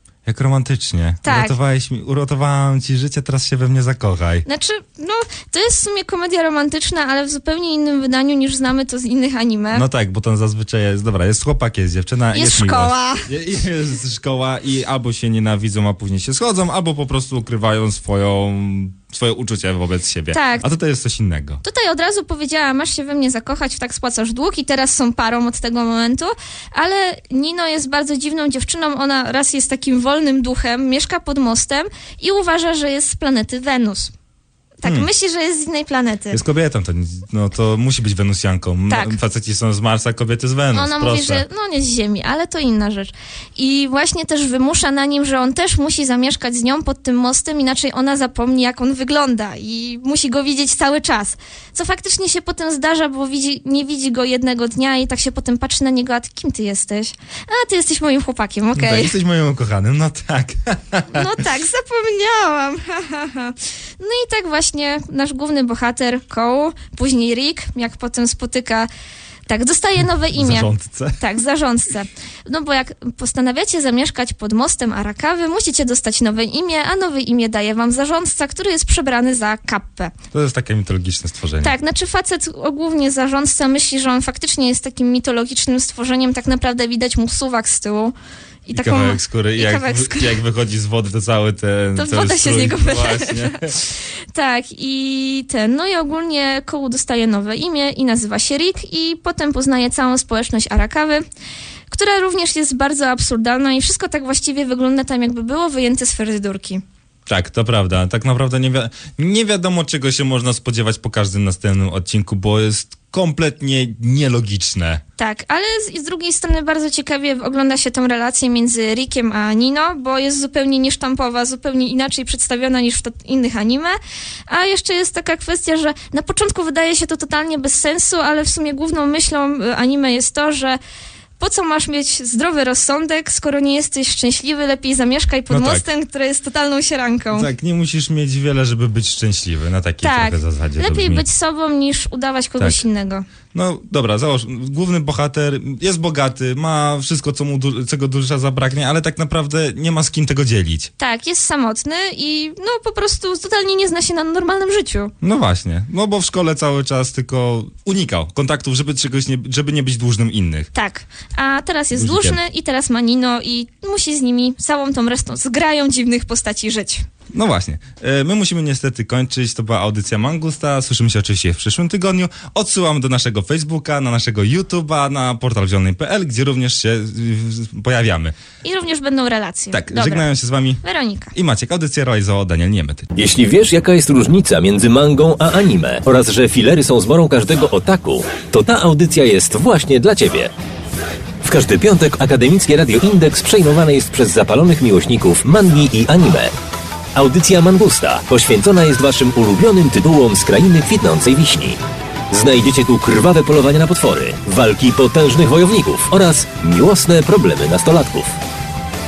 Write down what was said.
Jak romantycznie. Tak. Uratowałeś mi, uratowałam ci życie, teraz się we mnie zakochaj. Znaczy, no, to jest w sumie komedia romantyczna, ale w zupełnie innym wydaniu niż znamy to z innych anime. No tak, bo tam zazwyczaj jest, dobra, jest chłopak, jest dziewczyna, Jest jest, szkoła. miłość. Je- Jest szkoła i albo się nienawidzą, a później się schodzą, albo po prostu ukrywają swoją, swoje uczucia wobec siebie. Tak. A tutaj jest coś innego. Tutaj od razu powiedziała, masz się we mnie zakochać, tak spłacasz dług i teraz są parą od tego momentu, ale Nino jest bardzo dziwną dziewczyną, ona raz jest takim wolnym duchem, mieszka pod mostem i uważa, że jest z planety Wenus. Tak, myśli, że jest z innej planety. Hmm. Jest kobietą, to, no, to musi być wenusjanką. Tak. Faceci są z Marsa, kobiety z Wenus, Ona proszę. mówi, że no nie z Ziemi, ale to inna rzecz. I właśnie też wymusza na nim, że on też musi zamieszkać z nią pod tym mostem, inaczej ona zapomni, jak on wygląda i musi go widzieć cały czas. Co faktycznie się potem zdarza, bo widzi, nie widzi go jednego dnia i tak się potem patrzy na niego, a ty kim ty jesteś? A, ty jesteś moim chłopakiem, okej. Tak, jesteś moim ukochanym, no tak. No tak, zapomniałam. no i tak właśnie nasz główny bohater, Cole, później Rick, jak potem spotyka, tak, dostaje nowe imię. Zarządcę. Tak, zarządcę. No bo jak postanawiacie zamieszkać pod mostem Arakawy, musicie dostać nowe imię, a nowe imię daje wam zarządca, który jest przebrany za kappę. To jest takie mitologiczne stworzenie. Tak, znaczy facet, głównie zarządca, myśli, że on faktycznie jest takim mitologicznym stworzeniem, tak naprawdę widać mu suwak z tyłu. I kawałek skóry. I, i jak, kawałek skóry. jak wychodzi z wody, to cały ten... To cały woda się z niego. Właśnie. Tak, i ten, no i ogólnie koło dostaje nowe imię i nazywa się Rick i potem poznaje całą społeczność Arakawy, która również jest bardzo absurdalna i wszystko tak właściwie wygląda tam jakby było wyjęte z ferdydurki. Tak, to prawda. Tak naprawdę nie, wi- nie wiadomo, czego się można spodziewać po każdym następnym odcinku, bo jest kompletnie nielogiczne. Tak, ale z, z drugiej strony bardzo ciekawie ogląda się tą relację między Rickiem a Nino, bo jest zupełnie niesztampowa, zupełnie inaczej przedstawiona niż w innych anime. A jeszcze jest taka kwestia, że na początku wydaje się to totalnie bez sensu, ale w sumie główną myślą y, anime jest to, że po co masz mieć zdrowy rozsądek, skoro nie jesteś szczęśliwy, lepiej zamieszkaj pod No tak. mostem, które jest totalną sieranką. Tak, nie musisz mieć wiele, żeby być szczęśliwy na takiej Tak, zasadzie. lepiej brzmi. być sobą niż udawać kogoś Tak. innego. No dobra, załóż, główny bohater jest bogaty, ma wszystko, co mu du- czego dusza zabraknie, ale tak naprawdę nie ma z kim tego dzielić. Tak, jest samotny i no po prostu totalnie nie zna się na normalnym życiu. No właśnie, no bo w szkole cały czas tylko unikał kontaktów, żeby czegoś nie, żeby nie być dłużnym innych. Tak, a teraz jest Guzikiem. dłużny i teraz ma Nino i musi z nimi, całą tą resztą, z grają dziwnych postaci żyć. No właśnie, e, my musimy niestety kończyć, to była audycja Mangusta, słyszymy się oczywiście w przyszłym tygodniu, odsyłam do naszego Facebooka, na naszego YouTube'a, na portal wziony.pl, gdzie również się pojawiamy. I również będą relacje. Tak, Dobra. żegnają się z wami Weronika. i Maciek, audycję realizował Daniel Niemety. Jeśli wiesz, jaka jest różnica między mangą a anime oraz że filery są zmorą każdego otaku, to ta audycja jest właśnie dla Ciebie. W każdy piątek Akademickie Radio Indeks przejmowane jest przez zapalonych miłośników mangi i anime. Audycja Mangusta poświęcona jest Waszym ulubionym tytułom z krainy kwitnącej wiśni. Znajdziecie tu krwawe polowania na potwory, walki potężnych wojowników oraz miłosne problemy nastolatków.